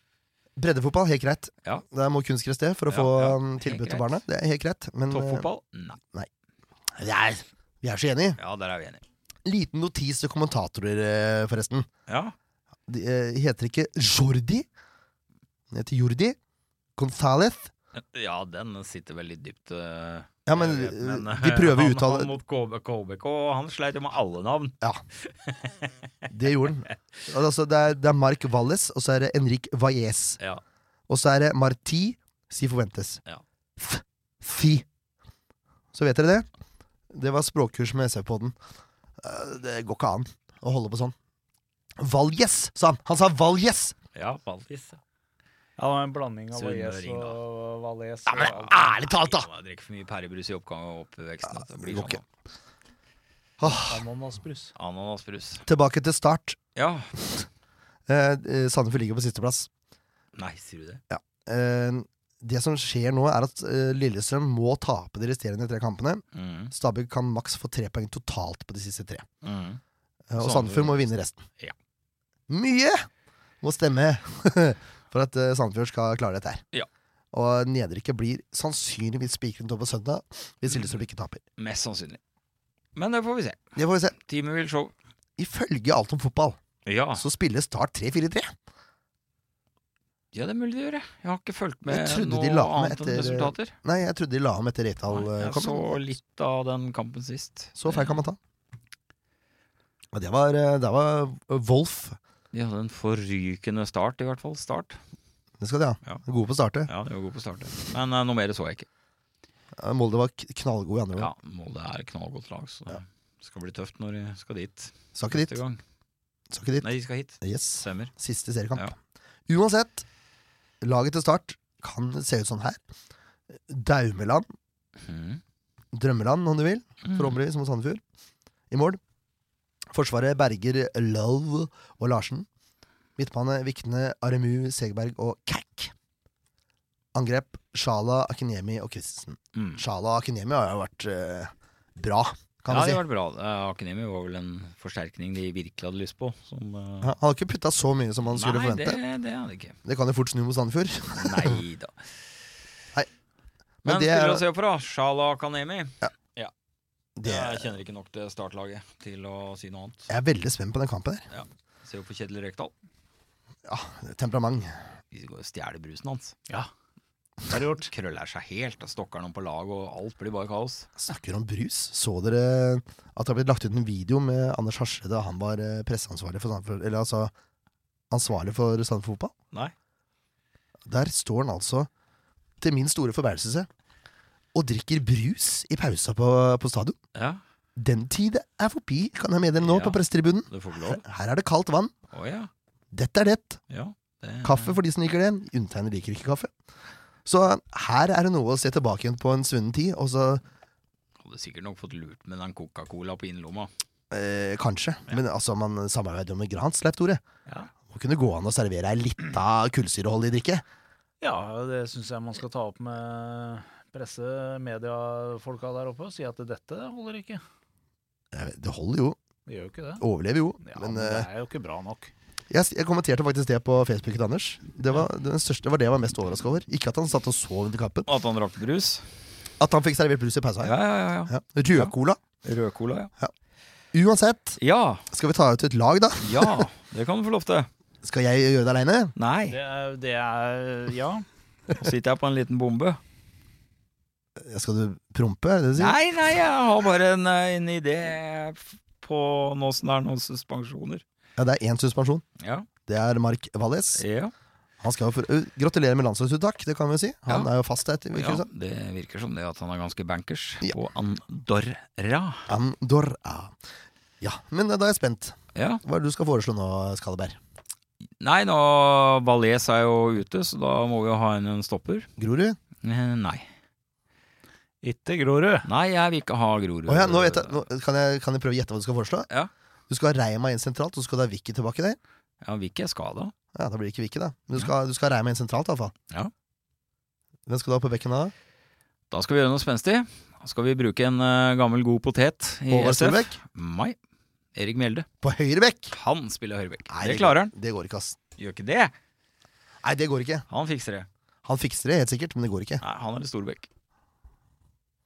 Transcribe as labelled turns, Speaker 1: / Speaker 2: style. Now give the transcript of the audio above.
Speaker 1: Breddefotball, helt greit.
Speaker 2: Ja.
Speaker 1: Det må kunstgress til for å
Speaker 2: Ja,
Speaker 1: få
Speaker 2: ja.
Speaker 1: um, tilbud
Speaker 2: Helt
Speaker 1: til
Speaker 2: greit.
Speaker 1: barna. Det er helt greit. Men eh,
Speaker 2: Toppfotball? Nei.
Speaker 1: nei, vi er så enige.
Speaker 2: Ja, der er vi enige.
Speaker 1: Liten notis til kommentatorer, eh, forresten.
Speaker 2: Ja.
Speaker 1: De eh, heter ikke Jordi. Den heter Jordi. Gonzalez.
Speaker 2: ja, den sitter veldig dypt. eh,
Speaker 1: Ja, men,
Speaker 2: jeg vet, men,
Speaker 1: eh, de prøver å
Speaker 2: han-
Speaker 1: uttale
Speaker 2: Han mot KB, KBK, han sleit jo med alle navn.
Speaker 1: Det gjorde den. Og Altså, det, er, det er Mark Wallis, og så er det Enrik Valles.
Speaker 2: Ja.
Speaker 1: Og så er det Marti Si Forventes.
Speaker 2: Ja.
Speaker 1: F- Si. Så vet dere det. Det var språkkurs med E SV-podden. Eh, Det går ikke an å holde på sånn. Valjes, sa han. Han sa Valjes!
Speaker 2: Ja, Valdis.
Speaker 3: Ja, det var en blanding av
Speaker 2: Sunnmøring,
Speaker 3: Valles
Speaker 2: da.
Speaker 3: og Valles.
Speaker 1: Ja, men
Speaker 3: og-
Speaker 1: ærlig talt, da!
Speaker 2: Jeg drikker for mye pærebrus i oppgang og oppveksten. at det blir
Speaker 1: ok.
Speaker 2: sånn.
Speaker 1: Åh,
Speaker 3: Ananasbrus.
Speaker 2: Ananasbrus.
Speaker 1: tilbake til start.
Speaker 2: Ja.
Speaker 1: Eh, eh, Sandefjord ligger på sisteplass.
Speaker 2: Nei, sier du det?
Speaker 1: Eh, det som skjer nå, er at eh, Lillestrøm må tape de resterende tre kampene.
Speaker 2: Mm.
Speaker 1: Stabæk kan maks få tre poeng totalt på de siste tre.
Speaker 2: Mm.
Speaker 1: Eh, Og
Speaker 2: Sandefjord
Speaker 1: Sandefjord må vinne resten.
Speaker 2: Ja.
Speaker 1: Mye må stemme for at eh, Sandefjord skal klare dette her.
Speaker 2: Ja.
Speaker 1: Og nedrykket blir sannsynligvis spikret opp på søndag hvis Lillestrøm ikke taper.
Speaker 2: Mest sannsynlig. Men det får vi se.
Speaker 1: Det får vi se.
Speaker 2: Teamet vil show.
Speaker 1: Ifølge alt om fotball
Speaker 2: Ja.
Speaker 1: så spiller Start 3-4-3.
Speaker 2: ja, det er mulig de gjør det. Jeg har ikke fulgt med
Speaker 1: Jeg trodde
Speaker 2: noe
Speaker 1: de la med
Speaker 2: annet enn
Speaker 1: etter-
Speaker 2: resultater.
Speaker 1: Nei, jeg trodde de la om etter Reital
Speaker 2: Nei,
Speaker 1: eh,
Speaker 2: jeg
Speaker 1: kom.
Speaker 2: så litt av den kampen sist.
Speaker 1: Så feil kan man ta. Og det var, eh, det var Wolf.
Speaker 2: De hadde en forrykende start, i hvert fall. Start.
Speaker 1: Det skal de ha.
Speaker 2: Ja.
Speaker 1: Gode på å starte.
Speaker 2: Ja, de var gode på start. ja. Men eh, noe mer så jeg ikke.
Speaker 1: Eh, Molde var k- knallgode i andre
Speaker 2: Ja,
Speaker 1: omgang.
Speaker 2: Molde er knallgodt lag, så det skal bli tøft når de skal dit.
Speaker 1: Sa ikke
Speaker 2: neste
Speaker 1: dit.
Speaker 2: gang.
Speaker 1: Sa ikke dit.
Speaker 2: Nei, de skal hit.
Speaker 1: Yes.
Speaker 2: Stemmer.
Speaker 1: Siste seriekamp. Uansett, laget til start kan se ut sånn her. Daumeland,
Speaker 2: Mm.
Speaker 1: drømmeland om du vil,
Speaker 2: Mm.
Speaker 1: forhåpentligvis mot Sandefjord. I mål. Forsvaret Berger, Love og Larsen. Midtbane Vikne, Aremu, Segerberg og Kækk. Angrep Sjala, Akinemi og Christensen.
Speaker 2: Mm.
Speaker 1: Sjala og Akinemi har jo vært eh, bra, kan
Speaker 2: ja,
Speaker 1: man si.
Speaker 2: det var bra. Eh, Akenemi var vel en forsterkning de virkelig hadde lyst på. Som, eh,
Speaker 1: Han har ikke putta så mye som man skulle
Speaker 2: nei, det,
Speaker 1: forvente.
Speaker 2: det hadde de ikke.
Speaker 1: Det... kan jo fort snu mot Sandefjord.
Speaker 2: Nei da.
Speaker 1: Nei.
Speaker 2: Men,
Speaker 1: det
Speaker 2: spiller
Speaker 1: er-
Speaker 2: å se på, da. Shala Akanemi.
Speaker 1: Det,
Speaker 2: Jeg kjenner ikke nok til startlaget til å si noe annet.
Speaker 1: jeg er veldig spent på den kampen. der
Speaker 2: Ser jo på Kjetil Rekdal.
Speaker 1: Temperament.
Speaker 2: Vi går og stjeler brusen hans.
Speaker 3: Ja.
Speaker 2: Det har de gjort. Krøller seg helt, og stokker noen på lag, og alt blir bare kaos.
Speaker 1: Snakker om brus. Så dere at det har blitt lagt ut en video med Anders Hasle da han var eh, presseansvarlig for Sandefjord Eller altså ansvarlig for Sandefjord fotball?
Speaker 2: Nei.
Speaker 1: Der står han altså, til min store forbauselse, og drikker brus i pausa på, på stadion.
Speaker 2: Ja,
Speaker 1: Den tid er forbi, kan jeg meddele nå,
Speaker 2: Ja.
Speaker 1: på pressetribunen.
Speaker 2: du får ikke
Speaker 1: Her,
Speaker 2: lov.
Speaker 1: her er det kaldt vann.
Speaker 2: Å ja.
Speaker 1: Dette er det.
Speaker 2: ja det-
Speaker 1: Kaffe for de som liker det. Undertegnede liker ikke kaffe. Så her er det noe å se tilbake igjen på en svunnen tid, og så
Speaker 2: Hadde sikkert nok fått lurt med den Coca-Cola på innerlomma.
Speaker 1: Eh, kanskje. Men altså, man samarbeider jo med Gransleip, Tore.
Speaker 2: Ja.
Speaker 1: Må kunne gå an å servere ei lita kullsyreholdig drikke.
Speaker 3: Ja, det syns jeg man skal ta opp med presse, mediefolka der oppe, og si at dette holder ikke.
Speaker 1: Eh, Det holder jo.
Speaker 3: Det gjør jo ikke det.
Speaker 1: Overlever jo.
Speaker 3: Ja,
Speaker 1: men
Speaker 3: men det
Speaker 1: eh,
Speaker 3: er jo ikke bra nok.
Speaker 1: jeg, jeg kommenterte faktisk det på Facebook til Anders. Det var, den største, det var det jeg var mest overraska over. Ikke at han satt og sov under kappen.
Speaker 2: At han drakk brus?
Speaker 1: At han fikk servert brus i pausa.
Speaker 2: Ja, ja, ja. ja.
Speaker 1: Ja. Rødcola.
Speaker 2: Rød cola, ja.
Speaker 1: Uansett,
Speaker 2: Ja,
Speaker 1: skal vi ta ut et lag, da?
Speaker 2: ja, det kan du få lov til.
Speaker 1: Skal jeg gjøre det aleine?
Speaker 2: Nei,
Speaker 3: Det er, det er Ja.
Speaker 2: nå sitter jeg på en liten bombe.
Speaker 1: Skal du prompe? er Det du sier?
Speaker 2: Nei, nei, jeg har bare en, eh, en idé på noe som er noen suspensjoner.
Speaker 1: Ja, det er én suspensjon.
Speaker 2: Ja,
Speaker 1: Det er Mark Valles.
Speaker 2: ja,
Speaker 1: Han skal jo for, Ø, Gratulerer med landslagsuttak, det kan vi jo si. Han
Speaker 2: Ja.
Speaker 1: er jo fast der. etter, ikke
Speaker 2: ja,
Speaker 1: sant?
Speaker 2: det virker som det at han er ganske bankers
Speaker 1: sånn. Ja.
Speaker 2: på Andorra.
Speaker 1: Andorra. Ja, men eh, da er jeg spent.
Speaker 2: Ja.
Speaker 1: Hva er det du skal foreslå nå, Skalleberg?
Speaker 2: Nei, nå Valais er jo ute, så da må vi jo ha en, en stopper.
Speaker 1: Grorud?
Speaker 2: Eh, Nei.
Speaker 3: Ikke Grorud.
Speaker 2: Nei, jeg vil ikke ha Grorud.
Speaker 1: Å ja, nå vet jeg, nå, kan, jeg, kan jeg prøve å gjette hva du skal foreslå?
Speaker 2: Ja.
Speaker 1: Du skal ha Reima inn sentralt, og så skal du ha Vicky tilbake der.
Speaker 2: Ja, Vicky er skada.
Speaker 1: Ja, Da blir det ikke Vicky, da. Men du skal, du skal ha Reima inn sentralt, i hvert fall.
Speaker 2: Ja.
Speaker 1: Hvem skal du ha på bekken da?
Speaker 2: Da skal vi gjøre noe spenstig. Da skal vi bruke en eh, gammel, god potet i
Speaker 1: Håvard
Speaker 2: SF.
Speaker 1: Solbekk?
Speaker 2: Nei. Erik Mjelde.
Speaker 1: På høyre bekk!
Speaker 2: Han spiller høyrebekk.
Speaker 1: Nei,
Speaker 2: Det klarer han.
Speaker 1: går- Det går ikke, ass.
Speaker 2: Gjør ikke det.
Speaker 1: Nei, det går ikke.
Speaker 2: Han fikser det.
Speaker 1: Han fikser det helt sikkert, men det går ikke.
Speaker 2: Nei, han er en storbekk.